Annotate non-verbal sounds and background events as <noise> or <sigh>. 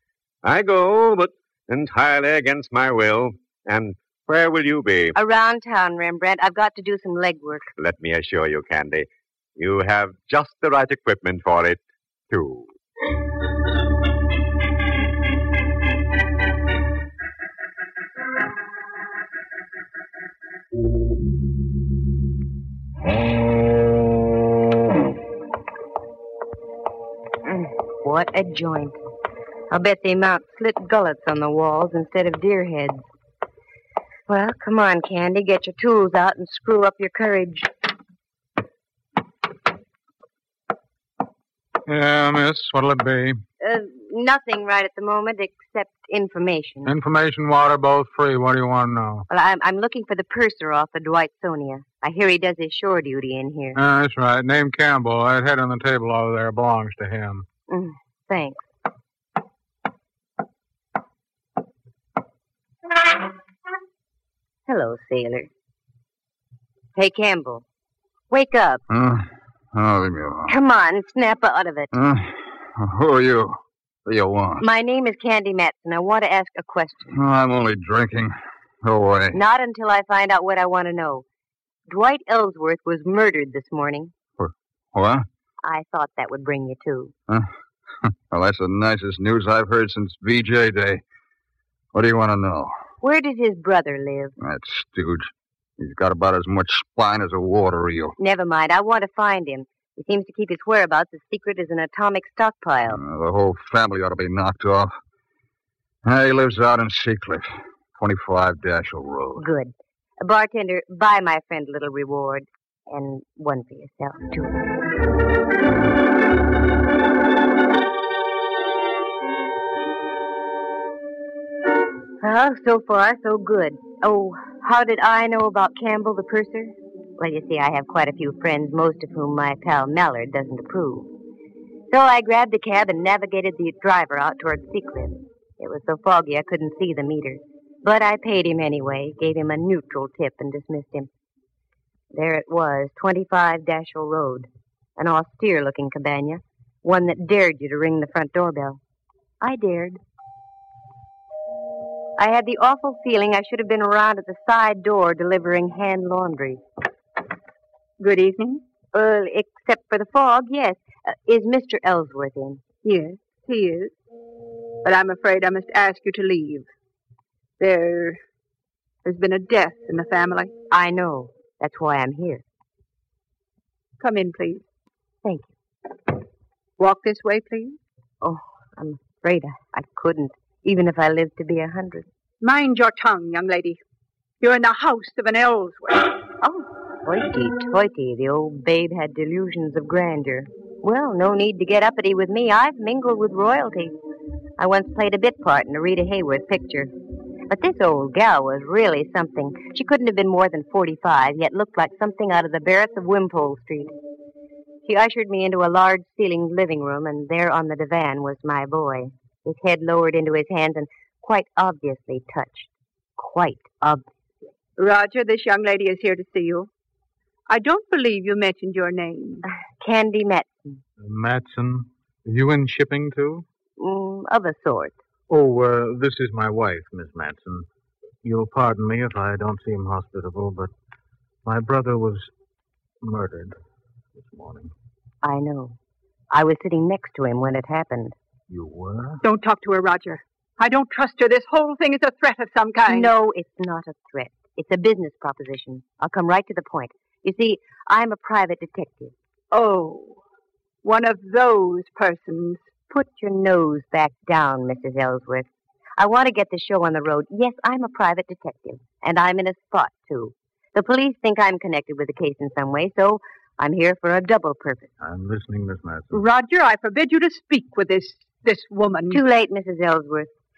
I go, but entirely against my will. And where will you be? Oh. Around town, Rembrandt, I've got to do some legwork. Let me assure you, Candy, you have just the right equipment for it, too. Mm, What a joint. I'll bet they mount slit gullets on the walls instead of deer heads. Well, come on, Candy. Get your tools out and screw up your courage. Yeah, miss, what'll it be? Uh, nothing right at the moment except information. Information, water, both free. What do you want to know? Well, I'm, I'm looking for the purser off of Dwight Sonia. I hear he does his shore duty in Uh, here. Ah, that's right. Name Campbell. That head on the table over there belongs to him. Mm, thanks. Hello, sailor. Hey, Campbell. Wake up. Huh? Oh, leave me alone. Come on, snap out of it. Mm. Huh? Who are you? What do you want? My name is Candy Matson. I want to ask a question. Mm. Oh, I'm only drinking. Go away. Not until I find out what I want to know. Dwight Ellsworth was murdered this morning. What? I thought that would bring you to. Huh? well, that's the nicest news I've heard since VJ Day. What do you want to know? Where did his brother live? That stooge. He's got about as much spine as a water eel. Never mind. I want to find him. He seems to keep his whereabouts as secret as an atomic stockpile. Uh, the whole family ought to be knocked off. Uh, he lives out in Seacliff, 25 Dashiell Road. Good. A bartender, buy my friend a little reward. And one for yourself, too. Well, so far, so good. Oh, how did I know about Campbell, the purser? Well, you see, I have quite a few friends, most of whom my pal Mallard doesn't approve. So I grabbed the cab and navigated the driver out toward Seacliff. It was so foggy I couldn't see the meter. But I paid him anyway, gave him a neutral tip, and dismissed him. There it was, 25 Dashiell Road. An austere looking cabana, one that dared you to ring the front doorbell. I dared. I had the awful feeling I should have been around at the side door delivering hand laundry. Good evening. Uh, except for the Oh, fog, yes. Uh, is Mr. Ellsworth in? Yes, he is. But I'm afraid I must ask you to leave. There has been a death in the family. I know. That's why I'm here. Come in, please. Thank you. Walk this way, please. Oh, I'm afraid I, I couldn't, even if I lived to be a hundred. Mind your tongue, young lady. You're in the house of an Ellsworth. Hoity toity, the old babe had delusions of grandeur. Well, no need to get uppity with me. I've mingled with royalty. I once played a bit part in a Rita Hayworth picture. But this old gal was really something. She couldn't have been more than 45, yet looked like something out of the Barretts of Wimpole Street. She ushered me into a large ceilinged living room, and there on the divan was my boy, his head lowered into his hands and quite obviously touched. Quite obviously. Roger, this young lady is here to see you. I don't believe you mentioned your <sighs> name. Candy Matson. Matson, you in shipping too? Mm, of a sort. Oh, uh, this is my wife, Miss Matson. You'll pardon me if I don't seem hospitable, but my brother was murdered this morning. I know. I was sitting next to him when it happened. You were? Don't talk to her, Roger. I don't trust her. This whole thing is a threat of some kind. No, it's not a threat. It's a business proposition. I'll come right to the point. You see, I'm a private detective. Oh, one of those persons. Put your nose back down, Mrs. Ellsworth. I want to get the show on the road. Yes, I'm a private detective, and I'm in a spot, too. The police think I'm connected with the case in some way, so I'm here for a double purpose. I'm listening, Miss Matson. Roger, I forbid you to speak with this this woman. Too late, Mrs. Ellsworth.